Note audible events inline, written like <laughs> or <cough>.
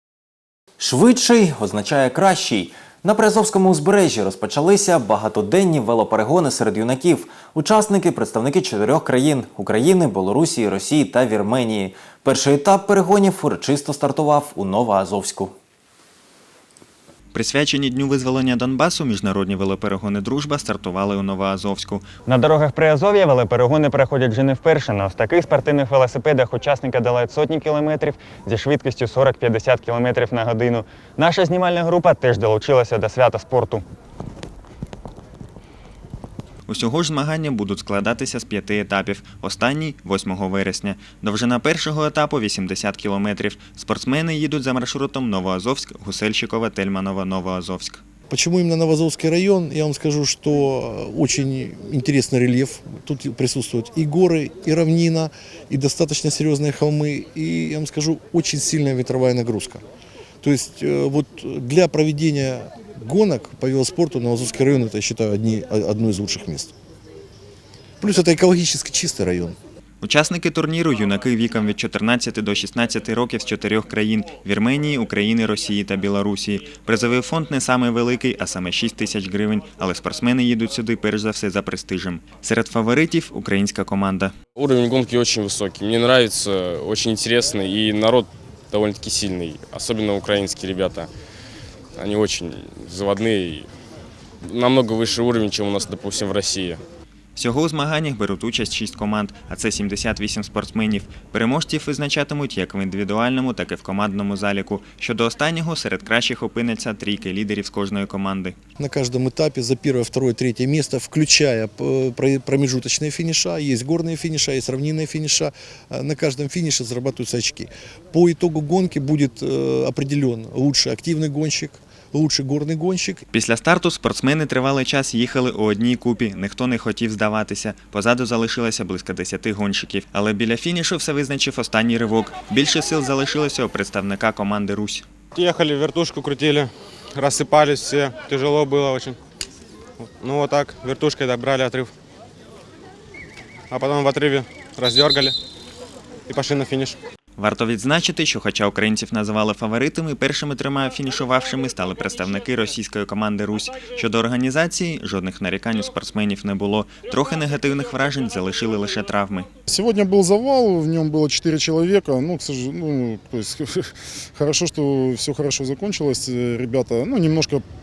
Швидший означає кращий. На Приазовському узбережжі розпочалися багатоденні велоперегони серед юнаків. Учасники представники чотирьох країн України, Білорусі, Росії та Вірменії. Перший етап перегонів урочисто стартував у Новоазовську. Присвячені Дню визволення Донбасу міжнародні велоперегони Дружба стартували у Новоазовську. На дорогах Приазов'я велоперегони проходять вже не вперше. На ось таких спортивних велосипедах учасники долають сотні кілометрів зі швидкістю 40-50 кілометрів на годину. Наша знімальна група теж долучилася до свята спорту. Усього ж змагання будуть складатися з п'яти етапів. Останній 8 вересня. Довжина першого етапу 80 кілометрів. Спортсмени їдуть за маршрутом Новоазовськ, Гусельщикова, Тельманова, Новоазовськ. Почему именно Новозовский район? Я вам скажу, что э, очень интересный рельеф. Тут присутствуют и горы, и равнина, и достаточно серьезные холмы, и, я вам скажу, очень сильная ветровая нагрузка. То есть э, вот для проведения гонок по велоспорту Новозурский район, это, я считаю, одни, одно из лучших мест. Плюс это экологически чистый район. Учасники турніру юнаки віком від 14 до 16 років з чотирьох країн Вірменії, України, Росії та Білорусі. Призовий фонд не саме великий, а саме 6 тисяч гривень. Але спортсмени їдуть сюди перш за все за престижем. Серед фаворитів українська команда. Уровень гонки дуже високий. Мені подобається, дуже цікаво і народ доволі таки сильний, особливо українські ребята. Они очень заводные, намного вищий уровень, чем у нас, допустим, в Росії. Всього у змаганнях беруть участь шість команд, а це 78 спортсменів. Переможців визначатимуть як в індивідуальному, так і в командному заліку. Щодо останнього серед кращих опиниться трійки лідерів з кожної команди. На кожному етапі за перше, друге, третє місце, включає е, промежуточні фініша, є горні фініша, є равнинні фініша. Е, на кожному фініші зарабатуються очки. По ітогу гонки буде е, определен лучший активний гонщик лучший горний гонщик. Після старту спортсмени тривалий час їхали у одній купі. Ніхто не хотів здаватися. Позаду залишилося близько 10 гонщиків. Але біля фінішу все визначив останній ривок. Більше сил залишилося у представника команди Русь. Їхали, вертушку крутили, розсипались всі, тяжело було дуже. Ну отак, вертушкою добрали отрив. А потім в отриві роздергали і пошли на фініш. Варто відзначити, що, хоча українців називали фаворитами, першими трьома фінішувавшими стали представники російської команди Русь щодо організації. Жодних нарікань у спортсменів не було. Трохи негативних вражень залишили лише травми. Сьогодні був завал, в ньому було чотири чоловіка. Ну, к ну, то есть, <laughs> хорошо, що все хорошо закончилось. Э, ребята, ну, немножко